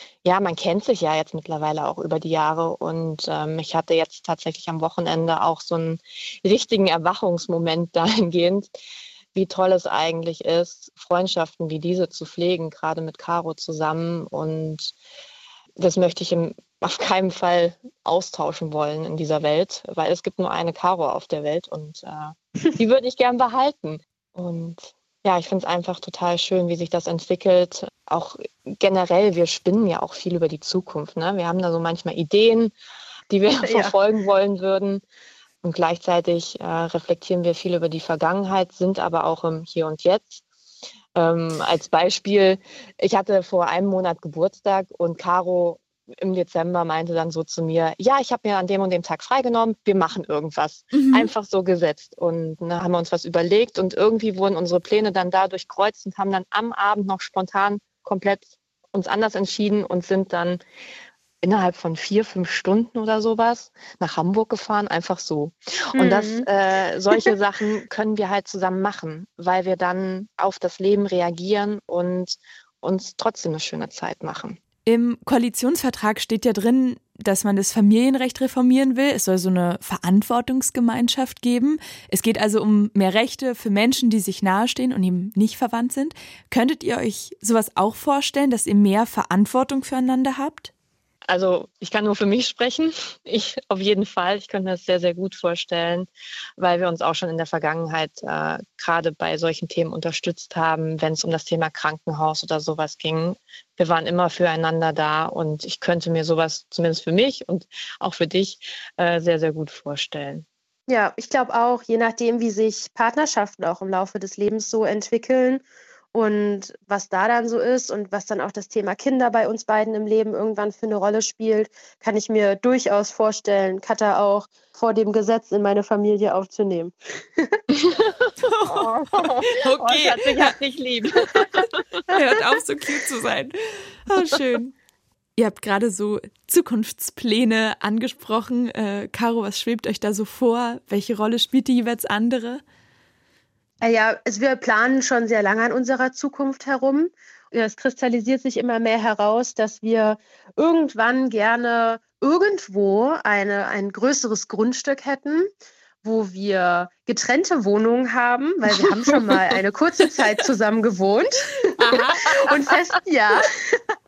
Ja, man kennt sich ja jetzt mittlerweile auch über die Jahre und ähm, ich hatte jetzt tatsächlich am Wochenende auch so einen richtigen Erwachungsmoment dahingehend, wie toll es eigentlich ist, Freundschaften wie diese zu pflegen, gerade mit Caro zusammen. Und das möchte ich im, auf keinen Fall austauschen wollen in dieser Welt, weil es gibt nur eine Caro auf der Welt und äh, die würde ich gern behalten. Und ja, ich finde es einfach total schön, wie sich das entwickelt. Auch generell, wir spinnen ja auch viel über die Zukunft. Ne? Wir haben da so manchmal Ideen, die wir ja. verfolgen wollen würden. Und gleichzeitig äh, reflektieren wir viel über die Vergangenheit, sind aber auch im Hier und Jetzt. Ähm, als Beispiel, ich hatte vor einem Monat Geburtstag und Caro im Dezember meinte dann so zu mir, ja, ich habe mir an dem und dem Tag freigenommen, wir machen irgendwas. Mhm. Einfach so gesetzt. Und dann haben wir uns was überlegt und irgendwie wurden unsere Pläne dann dadurch kreuzt und haben dann am Abend noch spontan komplett uns anders entschieden und sind dann innerhalb von vier, fünf Stunden oder sowas nach Hamburg gefahren, einfach so. Mhm. Und das, mhm. äh, solche Sachen können wir halt zusammen machen, weil wir dann auf das Leben reagieren und uns trotzdem eine schöne Zeit machen. Im Koalitionsvertrag steht ja drin, dass man das Familienrecht reformieren will. Es soll so eine Verantwortungsgemeinschaft geben. Es geht also um mehr Rechte für Menschen, die sich nahestehen und eben nicht verwandt sind. Könntet ihr euch sowas auch vorstellen, dass ihr mehr Verantwortung füreinander habt? Also ich kann nur für mich sprechen. Ich auf jeden Fall. Ich könnte mir das sehr, sehr gut vorstellen, weil wir uns auch schon in der Vergangenheit äh, gerade bei solchen Themen unterstützt haben, wenn es um das Thema Krankenhaus oder sowas ging. Wir waren immer füreinander da und ich könnte mir sowas zumindest für mich und auch für dich äh, sehr, sehr gut vorstellen. Ja, ich glaube auch, je nachdem, wie sich Partnerschaften auch im Laufe des Lebens so entwickeln, und was da dann so ist und was dann auch das Thema Kinder bei uns beiden im Leben irgendwann für eine Rolle spielt, kann ich mir durchaus vorstellen, Katha auch vor dem Gesetz in meine Familie aufzunehmen. oh, okay, oh, sich hat nicht lieb. Hört auf, so cute zu sein. Oh, schön. Ihr habt gerade so Zukunftspläne angesprochen. Äh, Caro, was schwebt euch da so vor? Welche Rolle spielt die jeweils andere? Äh, ja, also wir planen schon sehr lange an unserer Zukunft herum. Es kristallisiert sich immer mehr heraus, dass wir irgendwann gerne irgendwo eine, ein größeres Grundstück hätten, wo wir getrennte Wohnungen haben, weil wir haben schon mal eine kurze Zeit zusammen gewohnt und fest, ja,